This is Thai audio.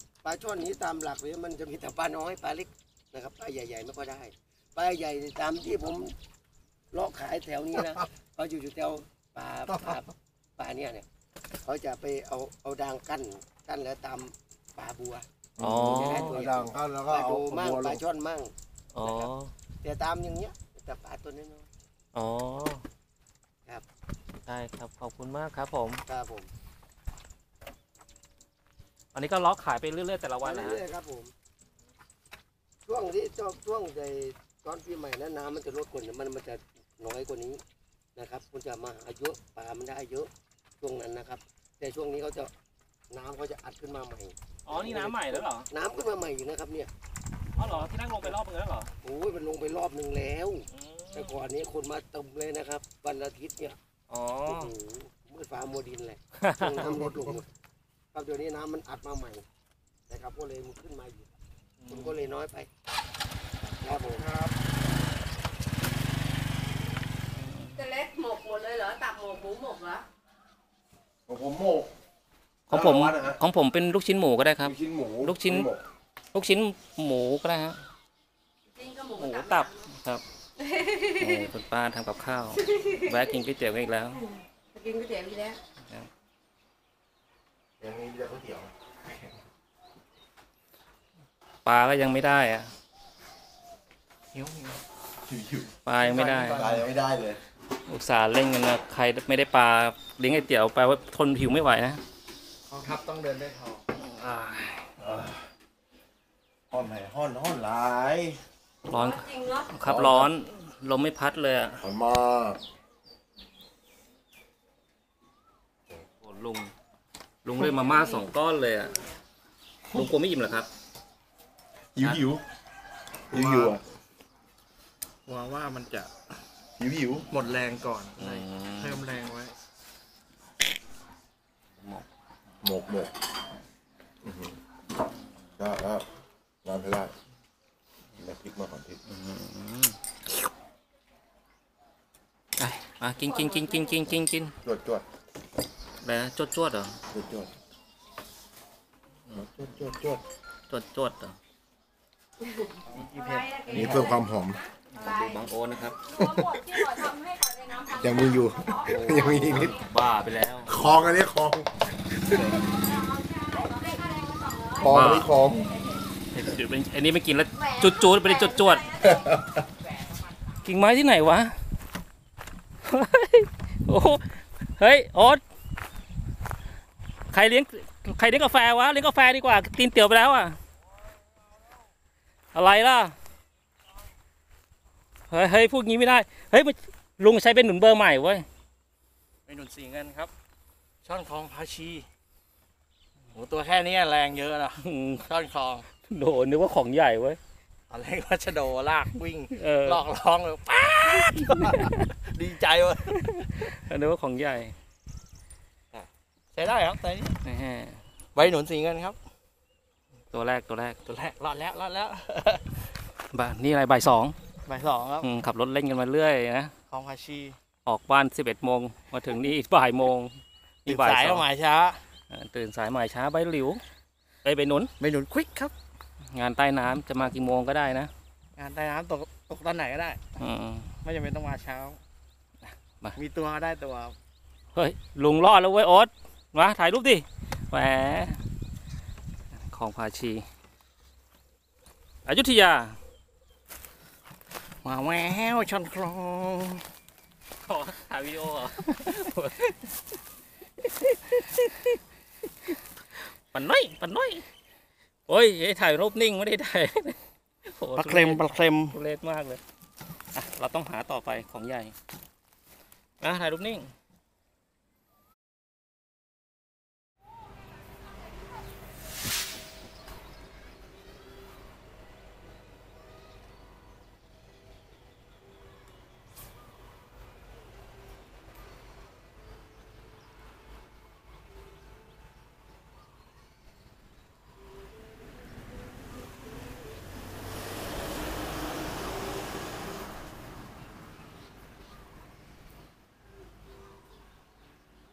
ปลาช่อนนี้ตามหลักเลยมันจะมีแต่ปลาน้อยปลาเล็กนะครับปลาใหญ่ๆไม่ค่อยได้ปลาใหญ่ตามที่ผมเลาะขายแถวนี้นะเขาอยู่อยู่แถวปลาปลาปลาเนี่ยเนี่ยเขาจะไปเอาเอาดางกั้นกั้นแล้วตามปลาบัวอ๋อจะได้ตัวเอาใหญ่ดังเข้าแล้วปก็ลาเอาดูมั่งบัวปลลางช่อนมั่งอ๋อแต่ตามอย่างเงี้ยแต่ปลาตัวน้อย อ๋อครับ ได้ครับขอบคุณมากครับผม ๆครับผม อันนี้ก็ล็อกขายไปเรื่อยๆแต่ละวันนะฮะเรื่อยๆครับผม ช่วงที่ช่วงช่วงในตอนปีใหม่นั้นน้ำมันจะลดกว่านี้มันมันจะน้อยกว่านี้นะครับมันจะมาหาเยอะปลามันได้เยอะช่วงนั้นนะครับ แต่ช่วงนี้เขาจะน้ำเขาจะอัดขึ้นมาใหม่ อ๋อ นี่น้ำใหม่แล้วเหรอ น้ำขึ้นมาใหม่อยู่นะครับเนี่ย อ๋อเหรอ ที่นั่งลงไปรอบนึงแล้วเหรอ โอ้ยมันลงไปรอบหนึ่งแล้วอืมแต่ก่อนนี้คนมาเต็มเลยนะครับ วันอาทิตย์เนี่ย อ๋อโอ้โหมืดฟ้ามัวดินเลยช่วงน้ำลดลง ครับเดี๋ยวนี้น้ำมันอัดมาใหม่นะครับก็เลยมันขึ้นมาอยู่มันก็เลยน้อยไปครับผมครับจะเล็กหมกหมดเลยเหรอตับหมกหมูหมกเหรอของผมโมกของผมวัดนะฮะของผมเป็นลูกชิ้นหมูก็ได้ครับ ลูกชิ้นหมูลูกชิ้น หมูลูกชิ้นหมูก็ได้ฮะจริงก็หมูหมูตัตับบครับโอ้คุณป้าทำกับข้าวแวะกินก๋วยเตี๋ยวกันอีกแล้วจะกินก๋วยเตี๋ยวอีกแล้วอ ย่างนี้มีแต่ก๋วยเตี๋ยวปลาก็ยังไม่ได้อะหิวหิวหิวปลายังไม่ได้ ๆตายยังไม่ได้เลย อุตส่าห์เล่นกันนะใครไม่ได้ปลาเลี้ยงไอเตี๋ยวไปว่าทนหิวไม่ไหวนะกองทัพต้องเดินด้วยท้องห้อนไหนห้อนห้อนหลายร้อน จริงเนาะครับร้อนลมไม่พัดเลยอะห้อนมากโอ้ลุง ลุงเลยมาม่าสองก้อนเลยอะลุงกลัวไม่อิ่มเหรอครับ หิวหิวหิวหิวอะหวังว่ามันจะหิวหิวหมดแรงก่อนอืมเพิ่มแรงไว้ หมกหมกอื้อหือได้แล้วงานไปได้แล้วพริกมาก่อนพริกไปมากินกินกินกินกินกินกินจวดจวด อะไรนะจวดจวดเหรอจวดจวดจวดจวดจวดจวดจวดเหรอนี่เพิ่มความหอม ดูบางโอนะครับรวมหมดที่ขอทำให้ก่อนเลยน้ำยังมีอยู่ ยังมีอีกนิดบ้าไปแล้ว คลองอันนี้คลองคลองอันนี้คลอง เดี๋ยวเป็นอันนี้ไม่กินแล้วจุดจุดไปเลยจุดจวดกิ่งไม้ที่ไหนวะ เฮ้ยโอ้โหเฮ้ยโอ๊ต ใครเลี้ยงใครเลี้ยงกาแฟวะเลี้ยงกาแฟดีกว่าตีนเตี๋ยวไปแล้วอะ อะไรล่ะ เฮ้ยเฮ้ยพูดงี้ไม่ได้ เฮ้ยมันลุงใช้เป็นหนุนเบอร์ใหม่เว้ยเป็นหนุนสีเงินครับ ช่อนคลองพาชีโหตัวแค่นี้แรงเยอะนะอืมช่อนคลองโดนึกว่าของใหญ่เว้ยอะไรก็จะโดลากวิ่งเออลอกร้องเลยป้าดีใจว่ะนึกว่าของใหญ่ใช้ได้ครับแต่นี้แหม่ใบหนุนสีเงินครับ ตัวแรกตัวแรกตัวแรกรอดแล้วรอดแล้วบ้านนี่อะไรบ่ายสองใบสองครับอืมขับรถเล่นกันมาเรื่อยนะคลองพาชีออกบ้าน 11โมงมาถึงนี่บ่ายโมงตื่นบ่ายสายสก็องหมายช้าเออตื่นสายหมายช้าใบหลิวไปไปหนุน ใบหนุนควิกครับ งานใต้น้ำจะมากี่โมงก็ได้นะงานใต้น้ำตกตกตอนไหนก็ได้ อืม ไม่จำเป็นต้องมาเช้ามามี ตัวก็ได้ตัวเฮ้ยลุงรอดแล้วเว้ยโอ๊ต มาถ่ายรูปดิแหมของภาชีอยุธยา มาแววชนคลองขอถ่ายวิดีโอเหรอปันน้อยปันน้อยโอ้ยไอ้ถ่ายรูปนิ่งไม่ได้ถ่ายโอ้ปลาเคลมปลาเคลมทุเรศมากเลยอะเราต้องหาต่อไปของใหญ่นะถ่ายรูปนิ่ง